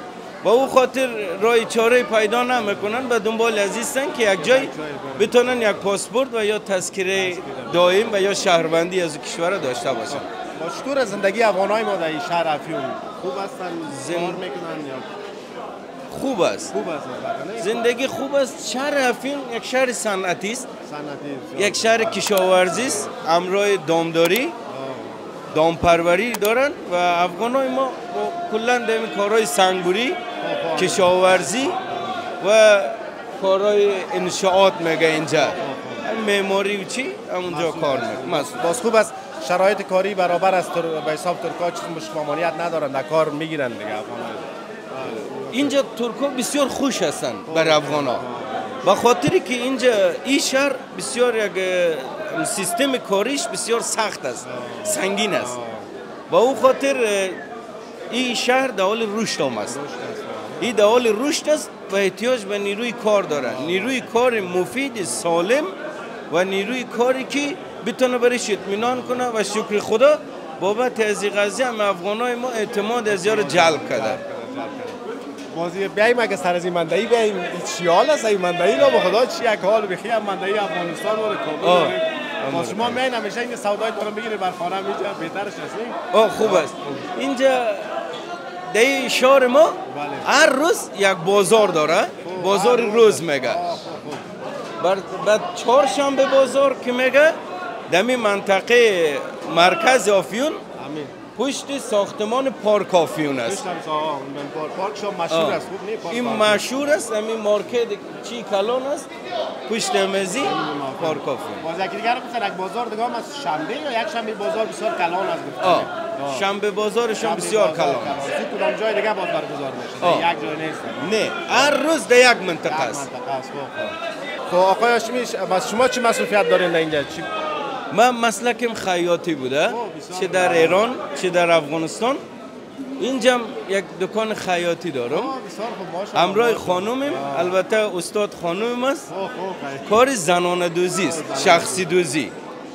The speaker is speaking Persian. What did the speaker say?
و او خاطر رای چاره پیدا نمی‌کنن به دنبال هستن که یک جای بتونن یک پاسپورت و یا تذکره دائم و یا شهروندی از کشور داشته باشن. با چطور زندگی افغانای ما در شهر افیون خوب هستن کار می‌کنن یا خوب است. خوب است؟ زندگی خوب است. شهر افیون یک شهر صنعتی است. یک شهر کشاورزی است. امرای دامداری دامپروری دارن و افغانای ما با کلا در کارهای سنگبری کشاورزی و کارهای انشاءات میگه اینجا. معماری و چی همونجا کار می‌کنه. باز خوب است. شرایط کاری برابر است. به حساب ترکا چیز مشکل ندارن. در کار می‌گیرن دیگه. افغانای اینجا ترکا بسیار خوش هستند بر افغانا. به خاطری که اینجا این شهر بسیار یک سیستم کاریش بسیار سخت است سنگین است. و او خاطر این شهر در حال رشد است. این در حال رشد است و احتیاج به نیروی کار داره نیروی کار مفید سالم و نیروی کاری که بتونه برش اطمینان کنه و شکر خدا بابت از این قضیه هم افغانای ما اعتماد از یار جلب کرده. بازی بیایم اگه سر از این مندهی بیایم چی حال است؟ این مندهی را به خدا چی یک حال بخی هم مندهی افغانستان و کابل. با شما میاین همیشه این سودای تو رو بگیرید بر خانه اینجا بهترش نه؟ آه خوب است. اینجا این شهر ما هر روز یک بازار داره. بازار روز میگه. بعد چهارشنبه بازار که میگه دمی منطقه مرکز آفیون. پشت ساختمان پارک آفیون است. پارک مشهور. است. خوب این. مشهور است همین مارکت چی کلان است. پشت مزی پارک آفیون باز یکی دیگر گفتن یک بازار دیگه هم از شنبه یا یک شنبه بازار بسیار کلان است گفتن. شنبه بازارشون شنبه بسیار کلان است. تو کدام جای دیگه باز برگزار میشه. یک جای نیست. نه. هر روز در یک منطقه است. است. خب خب. آقای هاشمی شما چی مسئولیت دارین اینجا؟ چی من مسلکم خیاطی بوده. بسیار چه در ایران چه در افغانستان. اینجا یک دکان خیاطی دارم. همراه خانومم البته استاد خانومم است. خوب خوب. کار زنانه دوزی است شخصی دوزی.